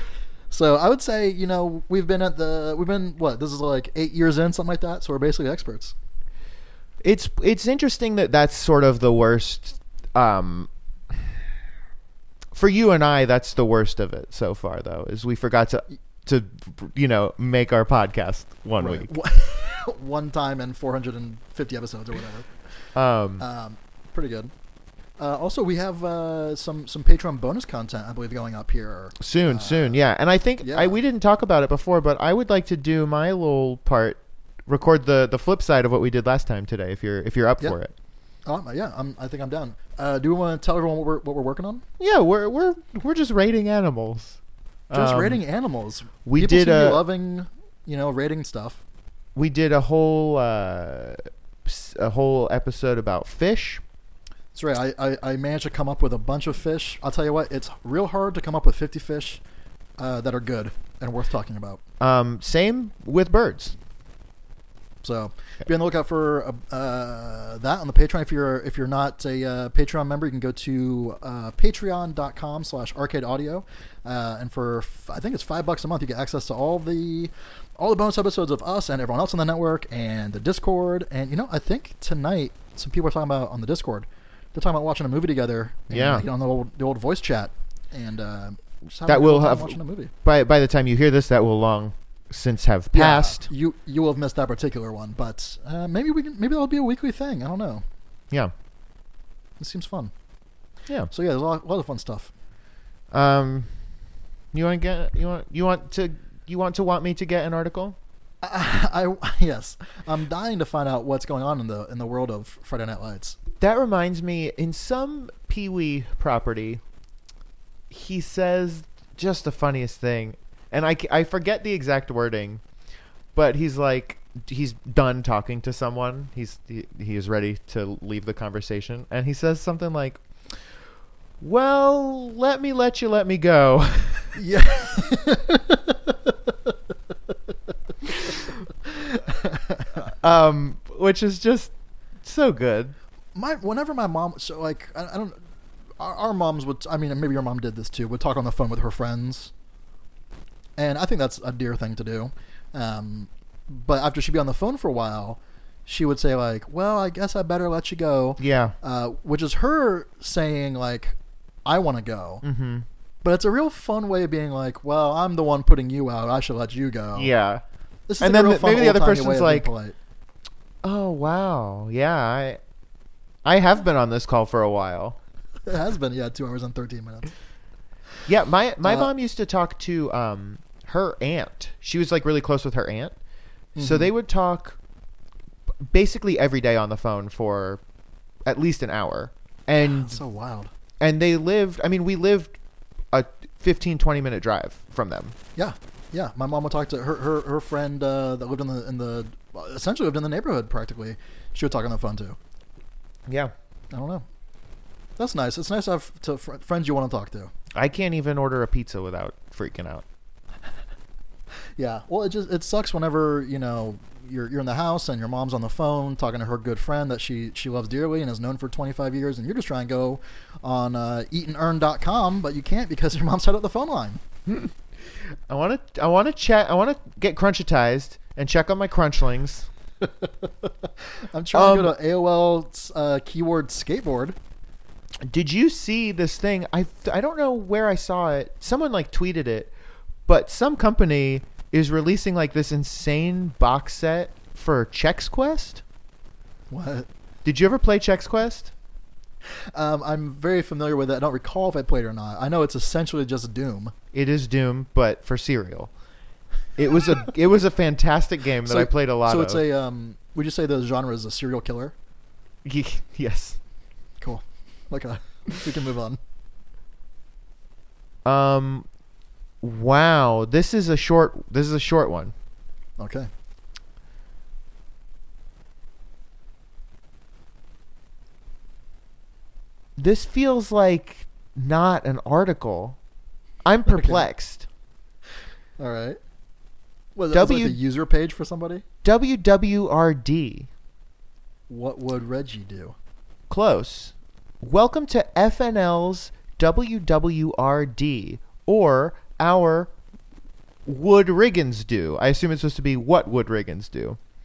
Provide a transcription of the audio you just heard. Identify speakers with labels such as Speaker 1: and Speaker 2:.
Speaker 1: So I would say, you know, we've been at the we've been what this is like eight years in, something like that. So we're basically experts.
Speaker 2: It's it's interesting that that's sort of the worst. Um, for you and I, that's the worst of it so far, though, is we forgot to to you know make our podcast one week.
Speaker 1: One time in 450 episodes or whatever.
Speaker 2: Um,
Speaker 1: Um, pretty good. Uh, also, we have uh, some some Patreon bonus content, I believe, going up here.
Speaker 2: soon,
Speaker 1: uh,
Speaker 2: soon, yeah. And I think I,
Speaker 1: yeah.
Speaker 2: we didn't talk about it before, but I would like to do my little part, record the the flip side of what we did last time today. If you're if you're up
Speaker 1: Yeah.
Speaker 2: for it,
Speaker 1: Um, yeah, I'm, I think I'm down. Uh, do we want to tell everyone what we're what we're working on?
Speaker 2: yeah, we're we're we're just rating animals.
Speaker 1: Just
Speaker 2: Um,
Speaker 1: rating animals.
Speaker 2: we
Speaker 1: People
Speaker 2: did
Speaker 1: seem to be
Speaker 2: a-
Speaker 1: loving, you know, rating stuff.
Speaker 2: We did a whole uh, s- a whole episode about fish.
Speaker 1: That's right. I, I, I managed to come up with a bunch of fish. I'll tell you what, it's real hard to come up with 50 fish uh, that are good and worth talking about.
Speaker 2: Um, same with birds.
Speaker 1: So be on the lookout for uh, uh, that on the Patreon. If you're if you're not a uh, Patreon member, you can go to uh, patreon.com slash arcade audio. Uh, and for, f- I think it's five bucks a month, you get access to all the all the bonus episodes of us and everyone else on the network and the Discord. And, you know, I think tonight some people are talking about on the Discord. They're talking about watching a movie together. and,
Speaker 2: Yeah.
Speaker 1: like, You know, on the old, the old voice chat. And uh, just having
Speaker 2: That
Speaker 1: a good
Speaker 2: will
Speaker 1: old time
Speaker 2: have-
Speaker 1: watching a movie.
Speaker 2: By by the time you hear this, that will long since have passed.
Speaker 1: Yeah, you you will have missed that particular one, but uh, maybe we can maybe that'll be a weekly thing. I don't know.
Speaker 2: Yeah.
Speaker 1: It seems fun.
Speaker 2: Yeah.
Speaker 1: So yeah, there's a lot, lot of fun stuff.
Speaker 2: Um, you want to get you want you want to you want to want me to get an article?
Speaker 1: I, I yes, I'm dying to find out what's going on in the in the world of Friday Night Lights.
Speaker 2: That reminds me, in some Pee Wee property, he says just the funniest thing, and I c- I forget the exact wording, but he's like he's done talking to someone. He's he, he is ready to leave the conversation, and he says something like. Well, let me let you let me go.
Speaker 1: Yeah.
Speaker 2: um, which is just so good.
Speaker 1: my whenever my mom so like I, I don't our, our moms would I mean maybe your mom did this too would talk on the phone with her friends, and I think that's a dear thing to do, um, but after she'd be on the phone for a while, she would say like, well I guess I better let you go,
Speaker 2: Yeah.
Speaker 1: uh, which is her saying like, I want to go,
Speaker 2: Mm-hmm.
Speaker 1: but it's a real fun way of being like, well I'm the one putting you out I should let you go,
Speaker 2: Yeah.
Speaker 1: This is
Speaker 2: And
Speaker 1: like
Speaker 2: then
Speaker 1: a real
Speaker 2: the-
Speaker 1: fun
Speaker 2: maybe the other
Speaker 1: old-timey
Speaker 2: person's
Speaker 1: way of being
Speaker 2: like-
Speaker 1: polite.
Speaker 2: Oh wow. Yeah. I I have been on this call for a while.
Speaker 1: it has been yeah two hours and thirteen minutes.
Speaker 2: Yeah. My my
Speaker 1: Uh,
Speaker 2: mom used to talk to um her aunt. She was like really close with her aunt.
Speaker 1: Mm-hmm.
Speaker 2: So they would talk basically every day on the phone for at least an hour. And
Speaker 1: So wild.
Speaker 2: and they lived, I mean, we lived a 15 20 minute drive from them.
Speaker 1: Yeah, yeah. My mom would talk to her her, her friend uh, that lived in the in the essentially lived in the neighborhood practically. She would talk on the phone too.
Speaker 2: Yeah.
Speaker 1: I don't know. That's nice. It's nice to have to fr- friends you want to talk to.
Speaker 2: I can't even order a pizza without freaking out.
Speaker 1: Yeah. Well, it just it sucks whenever you know you're you're in the house and your mom's on the phone talking to her good friend that she she loves dearly and has known for 25 years, and you're just trying to go on uh, eatandearn.com, but you can't because your mom set up the phone line.
Speaker 2: I want to I want to chat I want to get crunchitized and check on my crunchlings.
Speaker 1: I'm trying to
Speaker 2: Um,
Speaker 1: go to AOL uh, keyword skateboard.
Speaker 2: Did you see this thing? I I don't know where I saw it. Someone like tweeted it, but some company is releasing like this insane box set for Chex Quest.
Speaker 1: What?
Speaker 2: Did you ever play Chex Quest?
Speaker 1: Um, I'm very familiar with it. I don't recall if I played it or not. I know it's essentially just Doom.
Speaker 2: It is Doom, but for cereal. It was a it was a fantastic game that I played a lot
Speaker 1: So
Speaker 2: of.
Speaker 1: it's a um, would you say the genre is a serial killer?
Speaker 2: Ye- yes.
Speaker 1: Cool. Okay, we can move on.
Speaker 2: Um, wow. This is a short. This is a short one.
Speaker 1: Okay.
Speaker 2: This feels like not an article. I'm perplexed.
Speaker 1: All right. Was that was like
Speaker 2: W-
Speaker 1: the user page for somebody?
Speaker 2: WWRD.
Speaker 1: What would Reggie do?
Speaker 2: Close. Welcome to FNL's WWRD, or our Would Riggins Do. I assume it's supposed to be What Would Riggins Do.